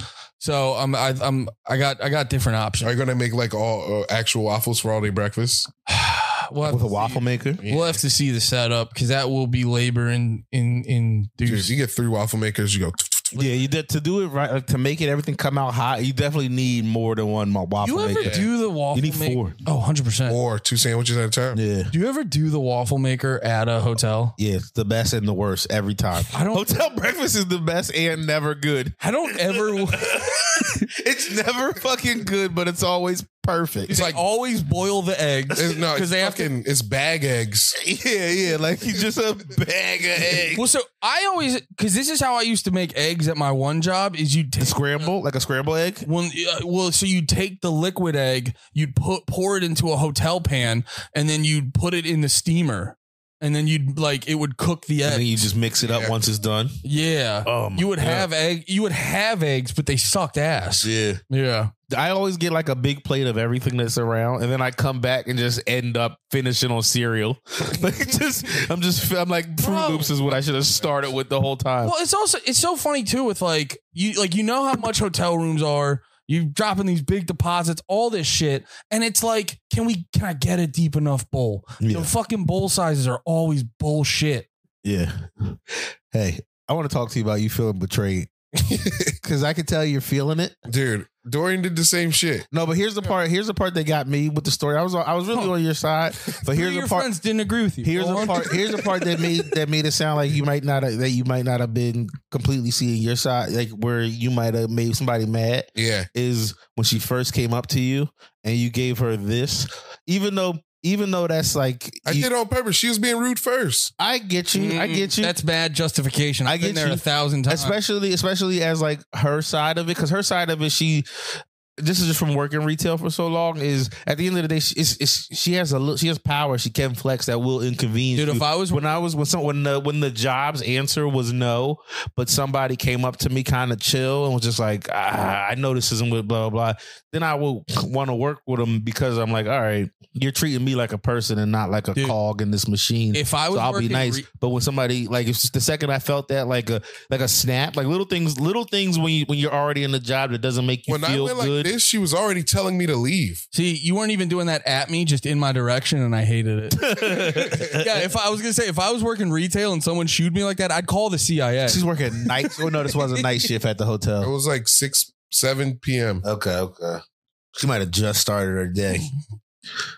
So I'm I, I'm I got I got different options. Are you gonna make like all uh, actual waffles for all day breakfast? We'll have With a to see- waffle maker. We'll have to see the setup because that will be labor in in in Dude, you get three waffle makers. You go. Yeah, you de- to do it right like, to make it everything come out hot. You definitely need more than one mo- waffle You ever maker. do the waffle? You need make- four. Oh, 100 percent. Or two sandwiches at a time. Yeah, Do you ever do the waffle maker at a hotel? yeah, it's the best and the worst every time. I don't- Hotel breakfast is the best and never good. I don't ever. It's never fucking good, but it's always perfect. it's like always boil the eggs It's, no, because because they have to. fucking, it's bag eggs. yeah, yeah, like you just a bag of eggs. Well, so I always because this is how I used to make eggs at my one job is you A take scramble, like a scramble egg. Well, uh, well, so you take the liquid egg, you'd put pour it into a hotel pan, and then you'd put it in the steamer, and then you'd like it would cook the And then egg. you just mix it up Yeah. once it's done. yeah, Oh my you would have egg. You would have eggs, but they sucked ass. Yeah. Yeah, I always get like a big plate of everything that's around, and then I come back and just end up finishing on cereal. like just, I'm just, I'm like Fruit Bro. Loops is what I should have started with the whole time. Well, it's also it's so funny too with like you like you know how much hotel rooms are. You dropping these big deposits, all this shit, and it's like, can we can I get a deep enough bowl? Yeah. The fucking bowl sizes are always bullshit. Yeah. Hey, I want to talk to you about you feeling betrayed because I can tell you're feeling it. Dude, Dorian did the same shit. No, but here's the part. Here's the part that got me with the story. I was, I was really on your side, but Three of here's your the part. friends didn't agree with you. Here's Go the on. part. Here's the part that made that made it sound like you might not that you might not have been completely seeing your side, like where you might have made somebody mad. Yeah. is when she first came up to you and you gave her this, even though even though that's like I you- did on purpose. She was being rude first. I get you, I get you. That's bad justification. I've I been get there you. a thousand times. especially especially as like her side of it, because her side of it, she. This is just from working retail for so long. Is at the end of the day, she, it's, it's, she has a little, she has power. She can flex that will inconvenience. Dude, you. if I was- when I was when some when the when the job's answer was no, but somebody came up to me kind of chill and was just like, ah, I know this isn't with blah blah. blah. Then I will want to work with them because I'm like, all right, you're treating me like a person and not like a Dude. cog in this machine if I was so I'll be working nice. re- but when somebody like if the second I felt that like a like a snap, like little things, little things when you when you're already in the job that doesn't make you When I feel went like good. this, she was already telling me to leave. see, you weren't even doing that at me, just in my direction, and I hated it. yeah, if I was gonna say if I was working retail and someone shooed me like that, I'd call the CIA. She's working night. Oh no, this was a night shift at the It hotel. was like 6, 7 p.m. Okay, okay. She might have just started her day.